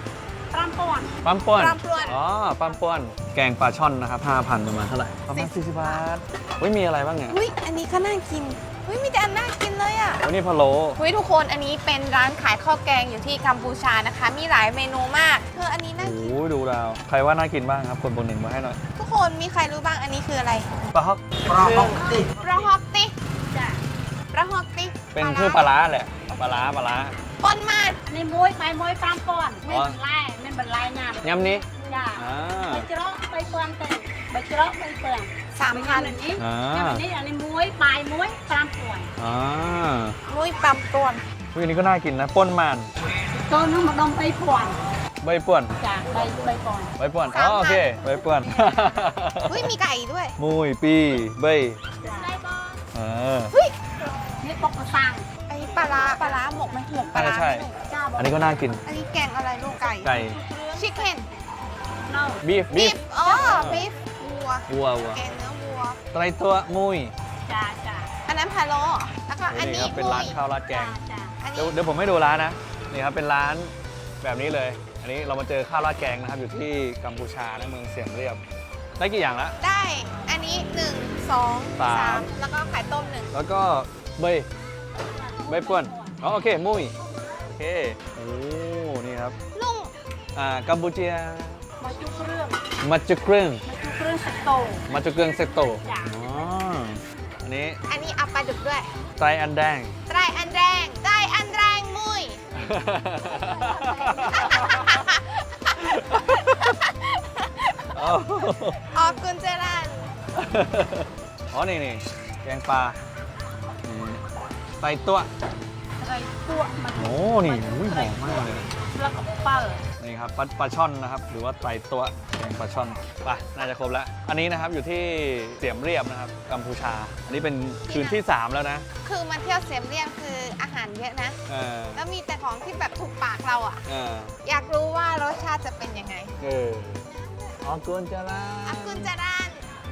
ตรำป่อนปั๊มป่วนปลาป่วนอ๋อปั๊มป่วนแกงปลาช่อนนะครับ5,000ประมาณเท่าไหร่ประมาณ40บาทอุ้ยมีอะไรบ้างเนี่ยอุ้ยอันนี้ก็น่ากิน อุ้ยมีแต่อันน่ากินเลยอะวันนี้พะโล้อุ้ยทุกคนอันนี้เป็นร้านขายข้าวแกงอยู่ที่กัมพูชานะคะ มีหลายเมนูมากเธออันนี้น่าโอ้กิน โหดูดาว ใครว่าน่ากินบ้างครับกดเบอร์หนึ่งมาให้หน่อยทุกคนมีใครรู้บ้างอันนี้คืออะไรปลาฮอกปลาฮอกติจ้ะปลาฮอกติเป็นชื่อปลาร้าแหละปลาร้าปลาร้า ปนมันในมุ้ยปลายมุ้ยตรำป่อนไม่อ๋อเป็นไรไม่เป็นไรนะยำนี้จ้ะอ่าใบกระใบเปลืองเต็ม ใบกระใบเปลืองสามพันอันนี้อ่าอันนี้อันนี้มุ้ยปลายมุ้ยตรำป่อนอ่ามุ้ยปั๊มป่วนอุ้ยอันนี้ก็น่ากินนะป้นมันต้นนึงมาดมใบป่อนใบป่วนจ้ะใบใบป่อนใบป่วนอ๋อโอเคใบป่วน อุ้ยมีไก่ด้วย มุยปีเบยจ้ะเออนี่ปกกระสังไอ้ปลาร้าปลาร้าหมกไหมหมกปลาร้าใช่ไหมใช่ลูกจ้าบออักนนี้ก็น่ากินอันนี้แกงอะไรลูกไก่ ไก่ ชิคเก้นเนาะบีฟบีบีฟ ฟ อ๋อ บีฟ วัววัววัว แกงเนื้อวัวไตรตัวมุยจ้ะจ้ะอันนั้นพะโล้แล้วก็อันนี่นี้ครับเป็นร้านมุ้ยข้าวราดแกจ้ะงจ้ะอันเดี๋ยวนี้เดี๋ยวผมให้ดูร้านนะ นี่ครับเป็นร้านแบบนี้เลย อันนี้เรามาเจอข้าวราดแกงนะครับ อยู่ที่กัมพูชาในเมืองเสียมเรียบ ได้กี่อย่างละ ได้อันนี้หนึ่งสองสามสามแล้วก็ไข่ต้มหนึ่งแล้วก็เบยเบยป่วนอ๋อโอเค มุยโอเค โอ้ นี่ครับ ลุงอ่ากัมพูเชียมาจุเครื่อง มัจจุเครื่อง มาจุเครื่องสโตมัจจุเครื่องเซตโตจ้ะอ๋ออันนี้อันนี้เอาปลาดุกด้วย ไตรอันแดง ไตรอันแรงไตรอันแรงมุ้ยอ๋อออกกุญเจรันอ๋อนี่นี่แกงปลาอืมไตตัวอะไรตัวมันโอ้นี่อุ้ยหอมมากเลยนะแล้วก็เปิด นี่ครับปลาปลาช่อนนะครับ หรือว่าไตรตัวแกงปลาช่อนไปน่าจะครบแล้ว อันนี้นะครับอยู่ที่เสียมเรียบนะครับกัมพูชา อันนี้เป็นคืนที่ 3 แล้วนะคือมาเที่ยวเสียมเรียบคืออาหารเยอะนะ เออแล้วมีแต่ของที่แบบถูกปากเราอะ เอออยากรู้ว่ารสชาติจะเป็นยังไงเอออ๋อกุนจาราอากุญเจรัน